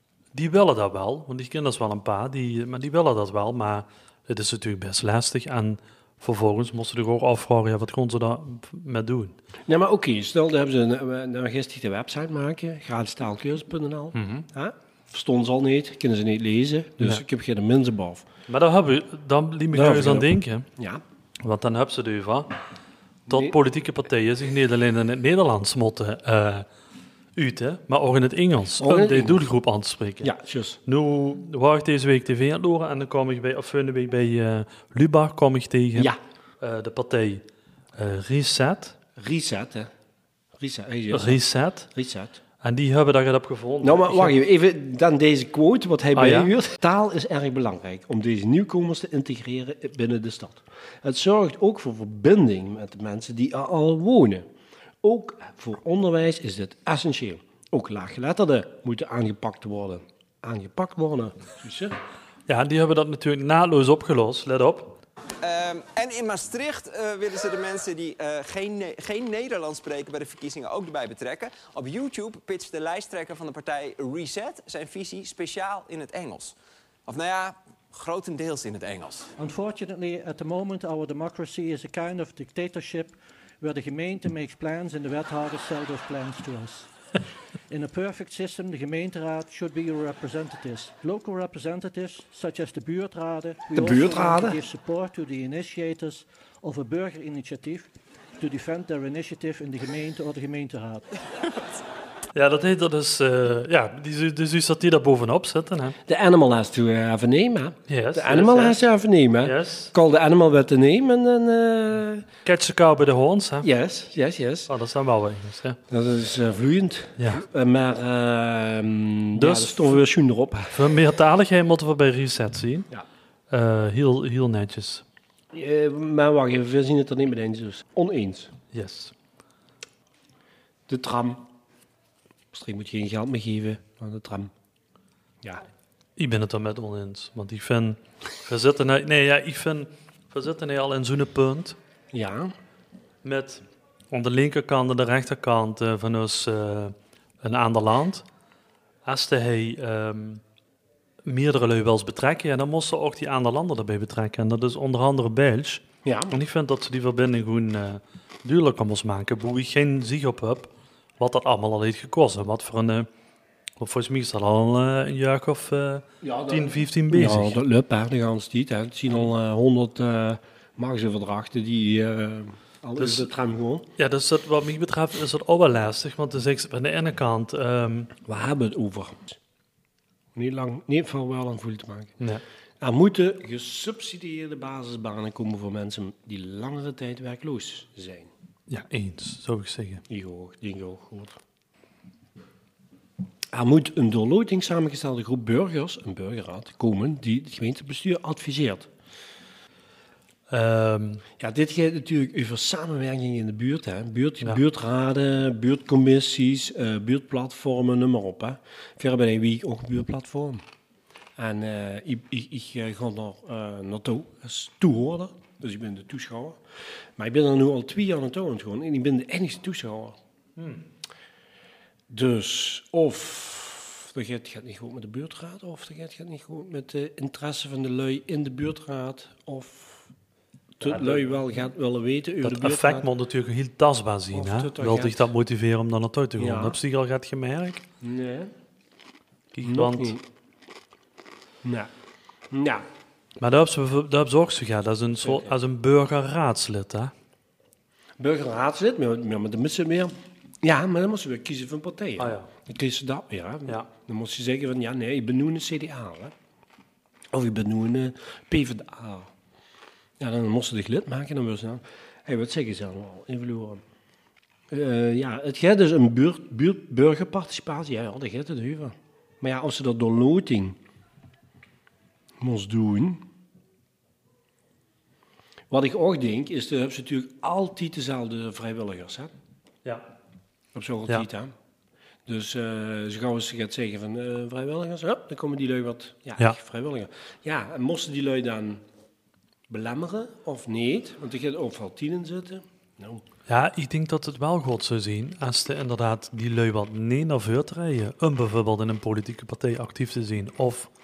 Die willen dat wel, want ik ken dat wel een paar, die, eh, maar die willen dat wel. Maar het is natuurlijk best lastig. En vervolgens moesten ze ook afvragen, ja, wat konden ze daar met doen? Ja, maar oké, stel daar hebben ze een, een, een gisteren de website maken, gratistaalkeurs.nl. Hè? Verstonden ze al niet, kunnen ze niet lezen, dus Nee. ik heb geen mensen boven. Maar daar, hebben, dan liet me Daar nou, eens aan vergeet denken. Ja, Want dan hebben ze de UvA. Dat Nee. politieke partijen zich niet alleen in het Nederlands moeten eh uiten, maar ook in het Engels. Ook in Om het de Engels. doelgroep aan te spreken. ja, tjus. Nu was ik deze week tv aan het horen en dan kwam ik bij, of volgende week bij eh, Lubach kwam ik tegen Ja, eh, de partij eh, Reset. reset, hè. Reset, hey, ja. Reset. reset. En die hebben dat heb gevonden. Nou, maar wacht even, even dan deze quote, wat hij Ah, ja? bijhuurt. Taal is erg belangrijk om deze nieuwkomers te integreren binnen de stad. Het zorgt ook voor verbinding met de mensen die er al wonen. Ook voor onderwijs is dit essentieel. Ook laaggeletterden moeten aangepakt worden. Aangepakt worden. Zie je? Ja, en die hebben dat natuurlijk naadloos opgelost, let op. Ehm, en in Maastricht eh, willen ze de mensen die eh, geen, Ne- geen Nederlands spreken bij de verkiezingen ook erbij betrekken. Op YouTube pitcht de lijsttrekker van de partij Reset zijn visie speciaal in het Engels. Of nou ja, grotendeels in het Engels. Unfortunately, at the moment, our democracy is a kind of dictatorship where the gemeente makes plans and the wethouders sell those plans to us. In a perfect system, the gemeenteraad should be your representatives. Local representatives, such as the buurtraden, we De also want buurtraden? to give support to the initiators of a burger initiative to defend their initiative in de gemeente or the gemeenteraad. Ja, dat heet dat dus, eh, ja, die, dus is dat die daar bovenop zitten. Hè. The animal has to eh, have a name, hè? Yes, the animal yes, has to have a name, hè? Yes. Call the animal with the name and then... eh, Catch the cow bij de horns, hè. yes, yes, yes. Oh, dat zijn wel Engels, hè. Dat is eh, vloeiend. Ja. Eh, maar ehm Dus- dus ja, er stond weer schoen erop. Voor meertaligheid moeten we bij Reset zien. Ja. Eh, heel, heel netjes. Eh, maar wacht even, we zien het er niet met eens dus. Oneens. Yes. De tram. Misschien moet je geen geld meer geven aan de tram. Ja. Ik ben het er met oneens. Want ik vind, we zitten, nou- nee, ja, ik vind, we zitten nu al in zo'n punt Ja. met aan de linkerkant en de rechterkant eh, van ons eh, een ander land. Als de hij ehm, meerdere lui wel eens betrekken, ja, dan moesten ook die ander landen erbij betrekken. En dat is onder andere België. Ja. En ik vind dat ze die verbinding gewoon eh duidelijk aan ons maken. Hoe ik geen zicht op heb wat dat allemaal al heeft gekost. En wat voor een... eh, want volgens mij is dat al eh, een jaar of eh, 10, 15 bezig. Ja, dat lukt hè, de ganse tijd. Hè. Het zien al eh, 100 eh machtsoverdrachten die... eh, al Dus- is de tram gewoon. Ja, dus dat, wat mij betreft is dat ook wel lastig. Want dus ik, aan de ene kant... ehm, We hebben het over. Niet lang, niet veel wel aan voel te maken. nee. Er moeten gesubsidieerde basisbanen komen voor mensen die langere tijd werkloos zijn. Ja, eens, zou ik zeggen. Die gehoord, die gehoord wordt. Er moet een door loting samengestelde groep burgers, een burgerraad, komen die het gemeentebestuur adviseert. Ehm, Ja, dit gaat natuurlijk over samenwerking in de buurt. Hè. Buurt Ja. Buurtraden, buurtcommissies, eh, buurtplatformen, noem maar op. Hè. Verder ben ik wie ook een buurtplatform. En eh, ik, ik, ik eh, ga naar, eh naartoe als toehoorder. Dus ik ben de toeschouwer. Maar ik ben er nu al twee jaar naartoe aan het gaan. En ik ben de enige toeschouwer. Dus of de gaat gaat niet goed met de buurtraad. Of de gaat gaat niet goed met de interesse van de lui in de buurtraad. Of... De lui wel gaat willen weten over de dat buurtraad. effect moet natuurlijk heel tastbaar zien. Of Hè? dat er Wil gaat- zich dat motiveren om daar naartoe te gaan? Ja. Heb je zich al gaat gemerkt? Nee, Kijk, mm. nog want... niet. Nou, nou, Maar daar hebben ze, daar hebben ze ook zo gehad, als een, soort, als een burgerraadslid. Hè? burgerraadslid, maar, maar, maar dan moeten ze weer... Ja, maar dan moeten ze weer kiezen van partijen. Ah, ja. Dan kiezen ze dat weer. Hè. Ja. Dan moet je zeggen van, ja, nee, ik ben nu een CDA. Hè. Of ik ben nu een eh, PvdA. Ja, dan moesten ze zich lid maken. Dan willen ze dan... hey, wat zeggen ze allemaal? Invloeren. Eh, ja, het gaat dus een buurt, buurt, burgerparticipatie. Ja, ja, dat gaat het over. Maar ja, als ze dat door loting moest doen... Wat ik ook denk, is dat ze natuurlijk altijd dezelfde vrijwilligers hè? Ja. Op zo'n Ja. tijd, hè? Dus eh zo gauw als ze gaat zeggen van eh, vrijwilligers, hup, dan komen die lui wat ja, Ja. vrijwilligers. Ja, en moesten die lui dan belemmeren of niet? Want er gaat overal tien in zitten. Nou, Ja, ik denk dat het wel goed zou zien als de, inderdaad die lui wat niet naar voren rijden. Om bijvoorbeeld in een politieke partij actief te zijn of